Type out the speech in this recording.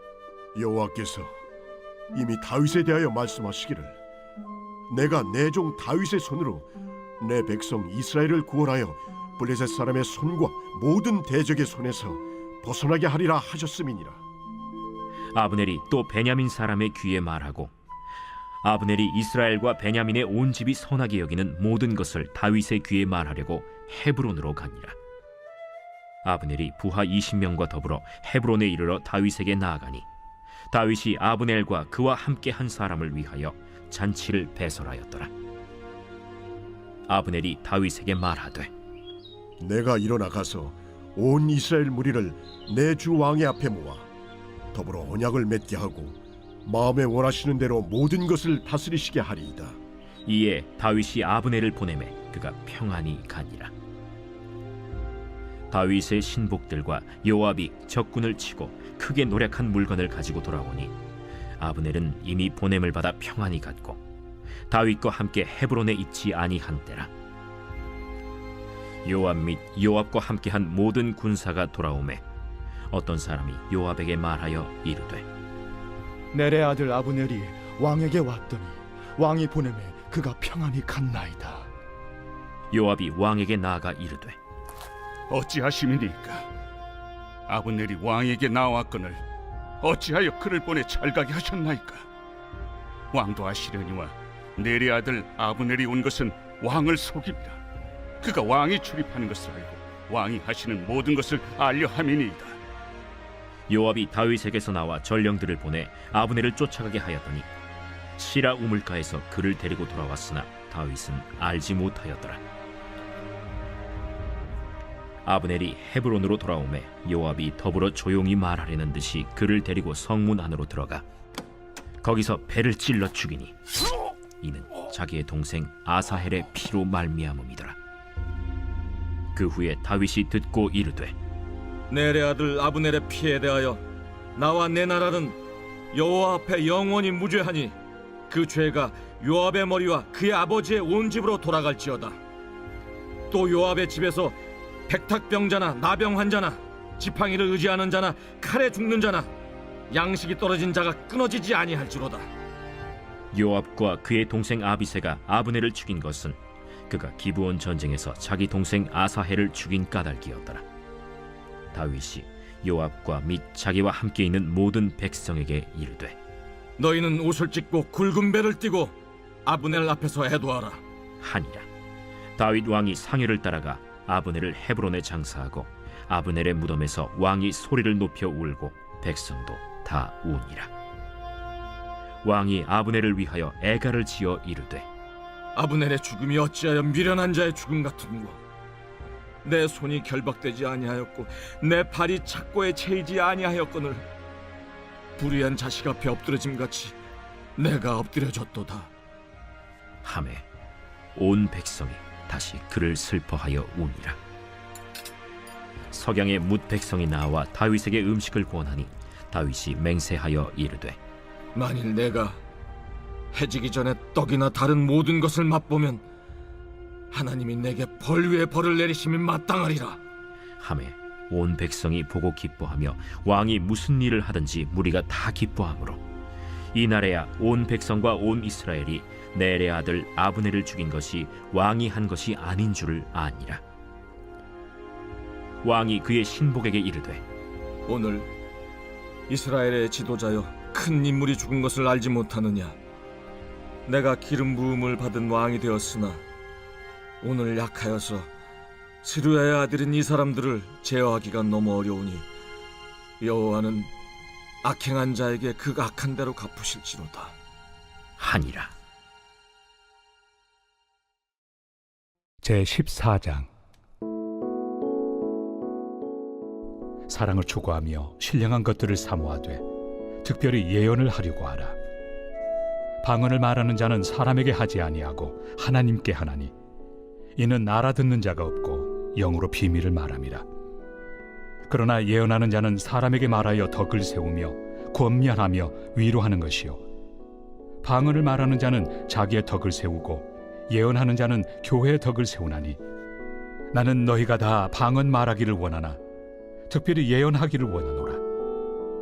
여호와께서 이미 다윗에 대하여 말씀하시기를 내가 내 종 다윗의 손으로 내 백성 이스라엘을 구원하여 블레셋 사람의 손과 모든 대적의 손에서 벗어나게 하리라 하셨음이니라. 아브넬이 또 베냐민 사람의 귀에 말하고 아브넬이 이스라엘과 베냐민의 온 집이 선하게 여기는 모든 것을 다윗의 귀에 말하려고 헤브론으로 가니라. 아브넬이 부하 20명과 더불어 헤브론에 이르러 다윗에게 나아가니 다윗이 아브넬과 그와 함께 한 사람을 위하여 잔치를 배설하였더라. 아브넬이 다윗에게 말하되 내가 일어나 가서 온 이스라엘 무리를 내 주 왕의 앞에 모아 더불어 언약을 맺게 하고 마음에 원하시는 대로 모든 것을 다스리시게 하리이다. 이에 다윗이 아브넬을 보내매 그가 평안히 가니라. 다윗의 신복들과 요압이 적군을 치고 크게 노력한 물건을 가지고 돌아오니 아브넬은 이미 보냄을 받아 평안히 갔고 다윗과 함께 헤브론에 있지 아니한 때라. 요압 및 요압과 함께한 모든 군사가 돌아오매 어떤 사람이 요압에게 말하여 이르되 넬의 아들 아브넬이 왕에게 왔더니 왕이 보내매 그가 평안히 갔나이다. 요압이 왕에게 나아가 이르되 어찌하심이니까? 아브넬이 왕에게 나왔거늘 어찌하여 그를 보내 잘가게 하셨나이까? 왕도 아시려니와 내리 아들 아브넬이 온 것은 왕을 속입니다. 그가 왕이 출입하는 것을 알고 왕이 하시는 모든 것을 알려 함이니이다 요압이 다윗에게서 나와 전령들을 보내 아브넬을 쫓아가게 하였더니 시라 우물가에서 그를 데리고 돌아왔으나 다윗은 알지 못하였더라. 아브넬이 헤브론으로 돌아오매 요압이 더불어 조용히 말하려는 듯이 그를 데리고 성문 안으로 들어가 거기서 배를 찔러 죽이니 이는 자기의 동생 아사헬의 피로 말미암음이더라. 그 후에 다윗이 듣고 이르되 내의 아들 아브넬의 피에 대하여 나와 내 나라는 여호와 앞에 영원히 무죄하니 그 죄가 요압의 머리와 그의 아버지의 온 집으로 돌아갈지어다. 또 요압의 집에서 백탁병자나 나병 환자나 지팡이를 의지하는 자나 칼에 죽는 자나 양식이 떨어진 자가 끊어지지 아니할지로다. 요압과 그의 동생 아비세가 아브넬을 죽인 것은 그가 기브온 전쟁에서 자기 동생 아사헬을 죽인 까닭이었더라. 다윗이 요압과 및 자기와 함께 있는 모든 백성에게 이르되 너희는 옷을 찢고 굵은 배를 띠고 아브넬 앞에서 해도하라. 하니라. 다윗 왕이 상여를 따라가 아브넬을 헤브론에 장사하고 아브넬의 무덤에서 왕이 소리를 높여 울고 백성도 다 우니라. 왕이 아브넬을 위하여 애가를 지어 이르되 아브넬의 죽음이 어찌하여 미련한 자의 죽음 같은고 내 손이 결박되지 아니하였고 내 발이 착고에 채이지 아니하였거늘 불의한 자식 앞에 엎드려짐 같이 내가 엎드려졌도다 함에 온 백성이 다시 그를 슬퍼하여 우니라. 석양에 뭇 백성이 나와 다윗에게 음식을 구원하니 다윗이 맹세하여 이르되 만일 내가 해지기 전에 떡이나 다른 모든 것을 맛보면 하나님이 내게 벌 위에 벌을 내리심이 마땅하리라. 하매 온 백성이 보고 기뻐하며 왕이 무슨 일을 하든지 무리가 다 기뻐하므로 이날에야 온 백성과 온 이스라엘이 넬의 아들 아브넬을 죽인 것이 왕이 한 것이 아닌 줄을 아니라 왕이 그의 신복에게 이르되 오늘 이스라엘의 지도자여 큰 인물이 죽은 것을 알지 못하느냐? 내가 기름 부음을 받은 왕이 되었으나 오늘 약하여서 스루야의 아들인 이 사람들을 제어하기가 너무 어려우니 여호와는 악행한 자에게 그 악한 대로 갚으실지로다. 하니라. 제 14장. 사랑을 추구하며 신령한 것들을 사모하되 특별히 예언을 하려고 하라. 방언을 말하는 자는 사람에게 하지 아니하고 하나님께 하나니 이는 알아듣는 자가 없고 영으로 비밀을 말함이라. 그러나 예언하는 자는 사람에게 말하여 덕을 세우며 권면하며 위로하는 것이요. 방언을 말하는 자는 자기의 덕을 세우고 예언하는 자는 교회의 덕을 세우나니 나는 너희가 다 방언 말하기를 원하나 특별히 예언하기를 원하노라.